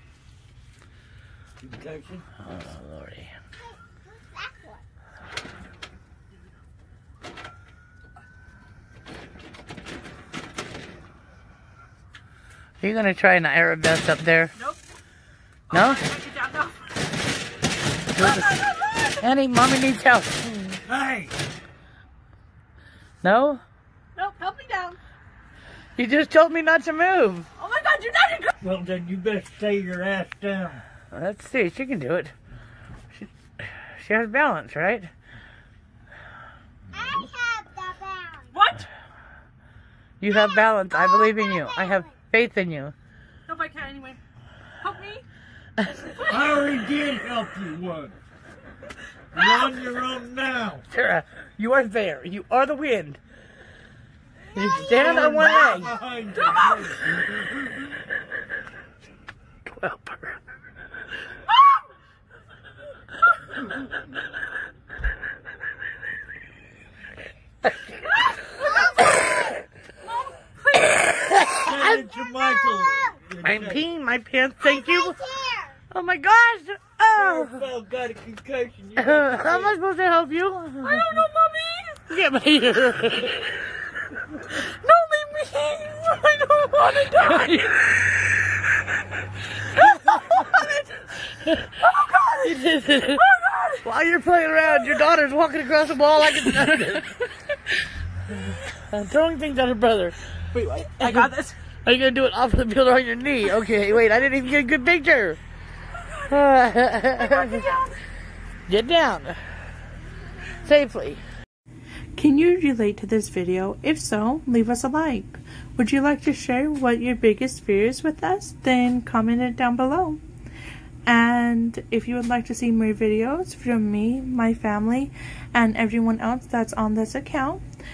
Protection. Oh, lordy. Are you gonna try an arabesque up there? Nope. No? Oh, I want you down. No. Annie, mommy needs help. Hey! No? Nope, help me down. You just told me not to move. Oh my god, you're not in Well, then you best stay your ass down. Let's see. She can do it. She, she has balance, right? I have the balance. What? You have balance. I believe in you. I have faith in you. Nope, I can't anyway. Help me. I already did help you once. You're on your own now. Sarah, you are there. You are the wind. You stand on one I'm leg. behind her. Twelve. Send Michael. I'm peeing my pants. Thank you. Oh my gosh. Oh. Phil got a concussion. You Uh, how am I supposed to help you? I don't know, mommy. Get me here. No, leave me. I don't want to die. While you're playing around, your daughter's walking across the wall like it's uh, throwing things at her brother. Wait, wait, I got this. Are you gonna do it off the field or on your knee? Okay, wait, I didn't even get a good picture. Get down. Safely. Can you relate to this video? If so, leave us a like. Would you like to share what your biggest fear is with us? Then comment it down below. And if you would like to see more videos from me, my family, and everyone else that's on this account,